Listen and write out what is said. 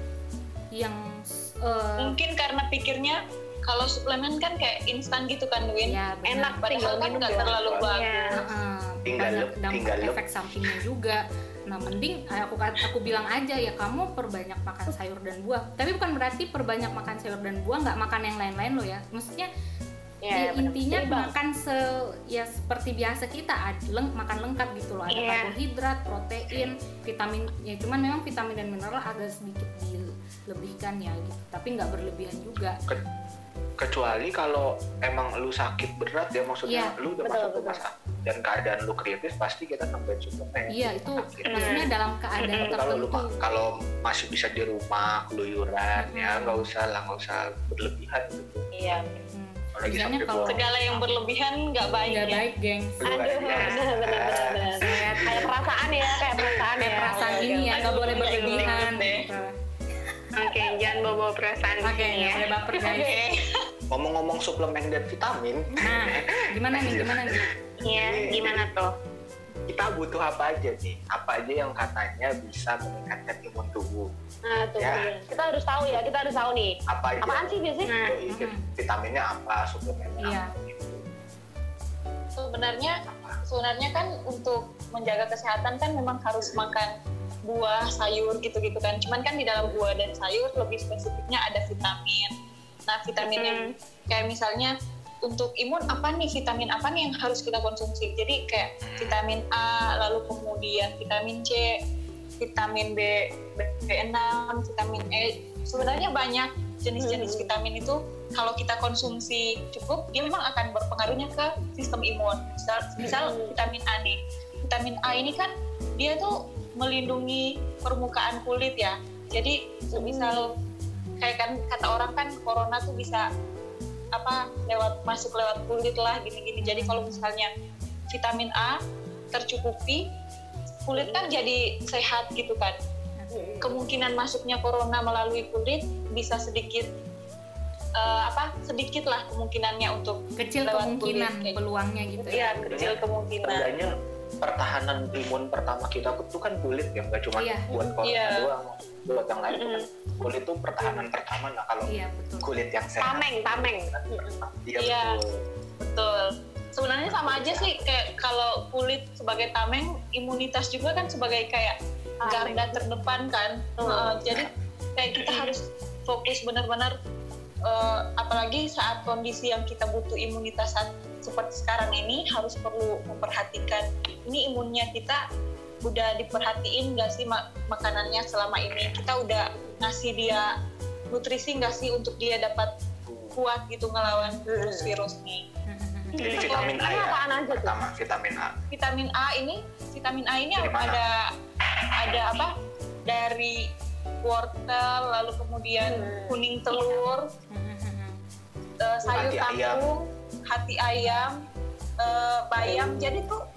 yang eh, mungkin karena pikirnya kalau suplemen kan kayak instan gitu kan Win ya benar. enak Iya. padahal tinggal kan minum nggak doang. terlalu bagus Iya. Heeh, Tinggal banyak lep, dampak tinggal lep. efek sampingnya juga nah mending eh, aku kat- aku bilang aja ya kamu perbanyak makan sayur dan buah tapi bukan berarti perbanyak makan sayur dan buah nggak makan yang lain-lain loh ya maksudnya Ya, ya, benar. intinya Seimbang. makan se ya seperti biasa kita ad- leng- makan lengkap gitu loh ada Iya. karbohidrat protein vitamin ya cuman memang vitamin dan mineral agak sedikit dilebihkan ya gitu tapi nggak berlebihan juga Ke- kecuali kalau emang lu sakit berat ya maksudnya lu udah betul, masuk betul. rumah sakit dan keadaan lu kritis pasti kita tambahin suplemen. Iya itu Sakit. maksudnya dalam keadaan kalau tertentu. Hmm. lu ma- kalau masih bisa di rumah keluyuran ya Hmm. nggak usah lah nggak usah berlebihan gitu iya Hmm. Kalau lagi Misalnya sampai kalau buang. segala yang berlebihan nggak baik nggak ya baik, gengs. Lu aduh ada. benar benar benar benar. kayak perasaan ya kayak perasaan ya Perasaan Iya, ini iya. ya nggak boleh Aduh, berlebihan. iya, gitu. Oke, jangan bawa-bawa perasaan di Oke, sini nggak ya. boleh baper Oke. guys. ngomong-ngomong suplemen dan vitamin Nah, gimana nih, ya. gimana nih? Iya, gimana tuh? kita butuh apa aja nih apa aja yang katanya bisa meningkatkan imun tubuh nah tuh Ya. benar. kita harus tahu ya kita harus tahu nih apa aja apaan sih biasanya Nah, Yoi, Hmm. vitaminnya apa suplemennya Iya. apa gitu. sebenarnya sebenarnya kan untuk menjaga kesehatan kan memang harus makan buah sayur gitu-gitu kan cuman kan di dalam buah dan sayur lebih spesifiknya ada vitamin nah vitaminnya kayak misalnya untuk imun apa nih vitamin apa nih yang harus kita konsumsi jadi kayak vitamin A lalu kemudian vitamin C vitamin B B6 vitamin E sebenarnya banyak jenis-jenis Hmm. vitamin itu kalau kita konsumsi cukup dia memang akan berpengaruhnya ke sistem imun misal, misal Hmm. vitamin A nih vitamin A ini kan dia tuh melindungi permukaan kulit ya jadi misal kayak kan kata orang kan corona tuh bisa apa lewat masuk lewat kulit lah gini-gini jadi kalau misalnya vitamin A tercukupi kulit kan jadi sehat gitu kan kemungkinan masuknya corona melalui kulit bisa sedikit eh, apa sedikit lah kemungkinannya untuk Kecil Lewat kemungkinan kulit, kayak peluangnya gitu Iya, ya. ya kecil kemungkinan Seenggaknya pertahanan imun pertama kita itu kan kulit ya nggak cuma Iya. buat corona Iya. doang buat yang lain tuh kan kulit itu pertahanan pertama nah kalau Iya betul. kulit yang sehat tameng tameng kan pertama. Iya, Iya. betul. betul sebenarnya sama aja sih kayak kalau kulit sebagai tameng imunitas juga kan sebagai kayak Tameng. garda terdepan kan Eh, jadi kayak kita harus fokus benar-benar eh, apalagi saat kondisi yang kita butuh imunitas saat- seperti sekarang ini harus perlu memperhatikan ini imunnya kita udah diperhatiin nggak sih ma- makanannya selama ini kita udah ngasih dia nutrisi nggak sih untuk dia dapat kuat gitu ngelawan virus-virus nih jadi vitamin A Ini ya apaan aja tuh pertama vitamin A vitamin A ini vitamin A ini Dari mana? ada ada apa dari wortel lalu kemudian kuning telur eh, sayur Hati ayam. kangkung hati ayam eh, bayam jadi tuh